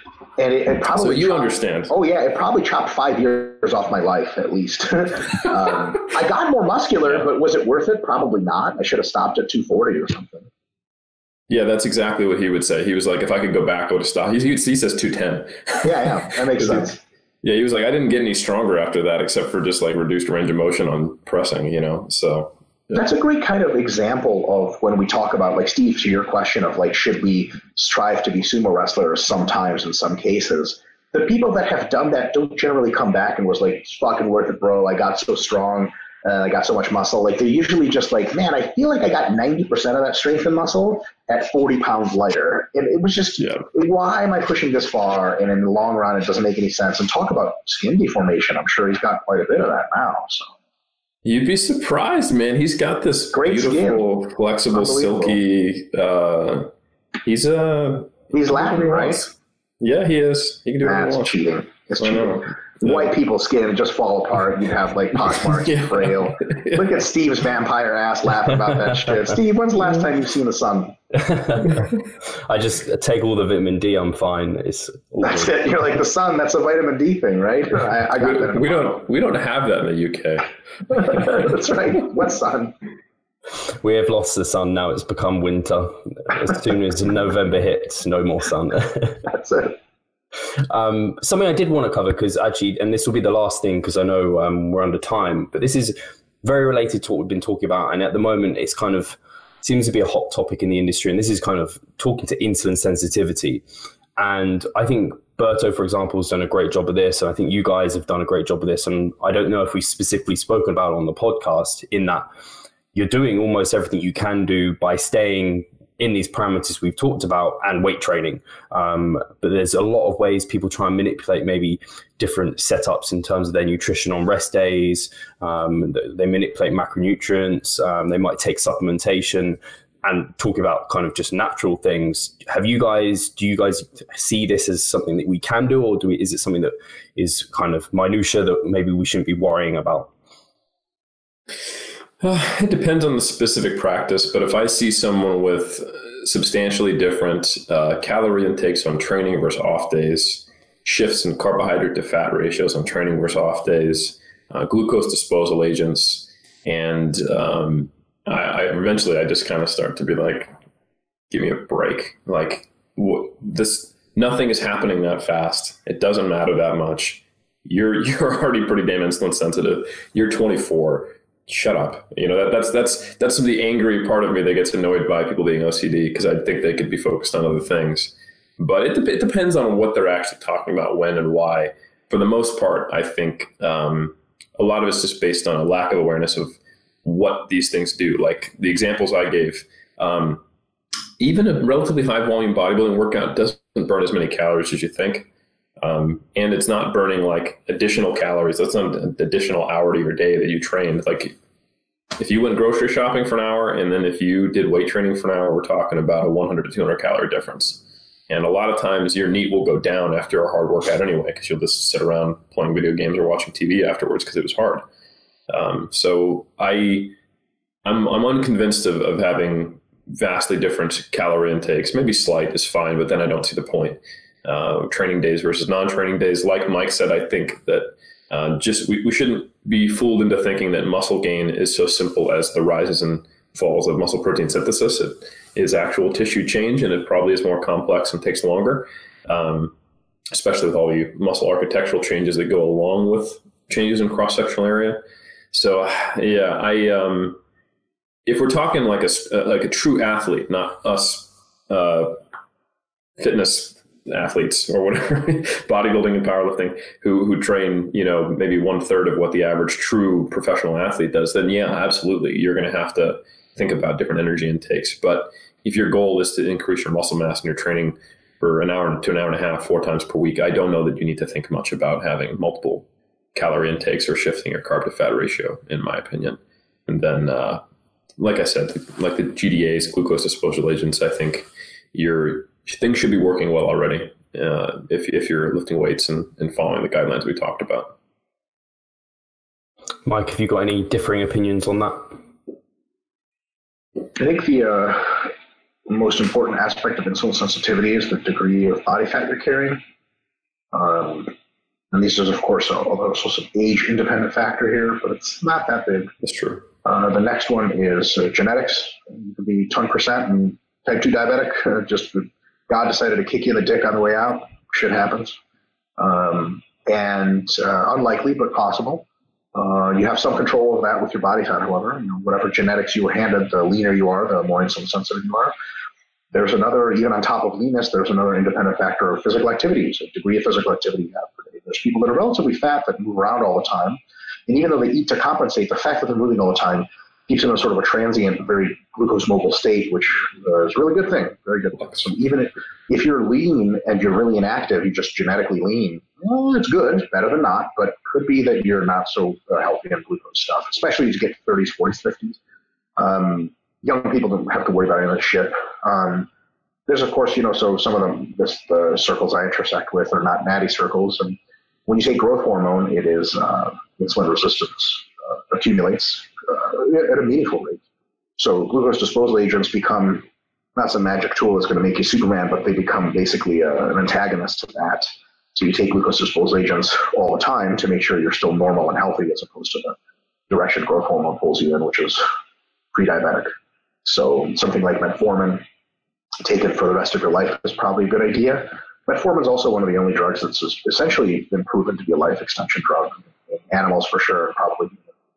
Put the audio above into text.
And it, it probably so you chopped, understand. Oh yeah, it probably chopped five years off my life at least. um, I got more muscular, yeah. but was it worth it? Probably not. I should have stopped at 240 or something. Yeah, that's exactly what he would say. He was like, if I could go back, I would have stopped. He, he says 210. Yeah, yeah, that makes sense. Yeah, he was like, I didn't get any stronger after that, except for just like reduced range of motion on pressing, you know. So yeah. that's a great kind of example of when we talk about like Steve to your question of like should we strive to be sumo wrestlers sometimes in some cases. The people that have done that don't generally come back and was like, it's fucking worth it, bro. I got so strong uh, I got so much muscle. Like they're usually just like, man, I feel like I got 90% of that strength and muscle at 40 pounds lighter. And it was just, yeah. why am I pushing this far? And in the long run, it doesn't make any sense. And talk about skin deformation. I'm sure he's got quite a bit of that now. So. You'd be surprised, man. He's got this Great beautiful, skin. flexible, silky. Uh, he's a. He's Latin, right? Yeah, he is. He can do That's cheating. It's cheating white people's skin just fall apart. You have like pockmarks yeah. and frail. Look at Steve's vampire ass laughing about that shit. Steve, when's the last time you've seen the sun? I just take all the vitamin D. I'm fine. It's that's good. it. You're like the sun. That's a vitamin D thing, right? I, I got we, that. we don't. We don't have that in the UK. that's right. What sun? We have lost the sun now. It's become winter. As soon as November hits, no more sun. that's it. Um, something I did want to cover because actually, and this will be the last thing because I know um, we're under time, but this is very related to what we've been talking about. And at the moment, it's kind of seems to be a hot topic in the industry. And this is kind of talking to insulin sensitivity. And I think Berto, for example, has done a great job of this. And I think you guys have done a great job of this. And I don't know if we've specifically spoken about on the podcast in that you're doing almost everything you can do by staying in these parameters we've talked about and weight training. Um, but there's a lot of ways people try and manipulate maybe different setups in terms of their nutrition on rest days. Um, they manipulate macronutrients. Um, they might take supplementation and talk about kind of just natural things. Have you guys, do you guys see this as something that we can do, or do we, is it something that is kind of minutia that maybe we shouldn't be worrying about? Uh, it depends on the specific practice, but if I see someone with substantially different uh, calorie intakes on training versus off days, shifts in carbohydrate to fat ratios on training versus off days, uh, glucose disposal agents, and um, I, I, eventually I just kind of start to be like, give me a break. Like this, nothing is happening that fast. It doesn't matter that much. You're you're already pretty damn insulin sensitive. You're 24 shut up. You know, that, that's that's that's the angry part of me that gets annoyed by people being OCD because I think they could be focused on other things. But it, it depends on what they're actually talking about, when and why. For the most part, I think um, a lot of it's just based on a lack of awareness of what these things do. Like the examples I gave, um, even a relatively high volume bodybuilding workout doesn't burn as many calories as you think. Um, and it's not burning like additional calories. That's not an additional hour to your day that you trained. Like if you went grocery shopping for an hour and then if you did weight training for an hour, we're talking about a 100 to 200 calorie difference. And a lot of times your NEAT will go down after a hard workout anyway, because you'll just sit around playing video games or watching TV afterwards because it was hard. Um, so I, I'm, I'm unconvinced of, of having vastly different calorie intakes. Maybe slight is fine, but then I don't see the point uh, training days versus non-training days. Like Mike said, I think that uh, just we, we shouldn't be fooled into thinking that muscle gain is so simple as the rises and falls of muscle protein synthesis. It is actual tissue change, and it probably is more complex and takes longer, um, especially with all the muscle architectural changes that go along with changes in cross-sectional area. So, yeah, I um, if we're talking like a like a true athlete, not us uh, fitness athletes or whatever, bodybuilding and powerlifting, who who train, you know, maybe one third of what the average true professional athlete does, then yeah, absolutely, you're going to have to think about different energy intakes. But if your goal is to increase your muscle mass and you're training for an hour to an hour and a half, four times per week, I don't know that you need to think much about having multiple calorie intakes or shifting your carb to fat ratio, in my opinion. And then, uh, like I said, like the GDAs, glucose disposal agents, I think you're things should be working well already uh, if, if you're lifting weights and, and following the guidelines we talked about. Mike, have you got any differing opinions on that? I think the uh, most important aspect of insulin sensitivity is the degree of body fat you're carrying. Um, and this is, of course, although it's also some age independent factor here, but it's not that big. That's true. Uh, the next one is uh, genetics. You could be 20% and type 2 diabetic, uh, just God decided to kick you in the dick on the way out. Shit happens. Um, and uh, unlikely, but possible. Uh, you have some control of that with your body fat, however. You know, whatever genetics you were handed, the leaner you are, the more insulin sensitive you are. There's another, even on top of leanness, there's another independent factor of physical activity, so degree of physical activity you have per day. There's people that are relatively fat that move around all the time. And even though they eat to compensate, the fact that they're moving all the time keeps them in a sort of a transient, very glucose mobile state, which uh, is a really good thing. Very good. So even if, if you're lean and you're really inactive, you're just genetically lean, well, it's good, better than not, but could be that you're not so uh, healthy on glucose stuff, especially as you get to 30s, 40s, 50s. Um, young people don't have to worry about any of that shit. Um, there's, of course, you know, so some of them, this, the circles I intersect with are not natty circles. And when you say growth hormone, it is uh, insulin resistance uh, accumulates at a meaningful rate. So glucose disposal agents become not some magic tool that's going to make you Superman, but they become basically a, uh, an antagonist to that. So you take glucose disposal agents all the time to make sure you're still normal and healthy, as opposed to the direction growth hormone pulls you in, which is pre-diabetic. So something like metformin, taken for the rest of your life, is probably a good idea. Metformin is also one of the only drugs that's essentially been proven to be a life extension drug. Animals, for sure, probably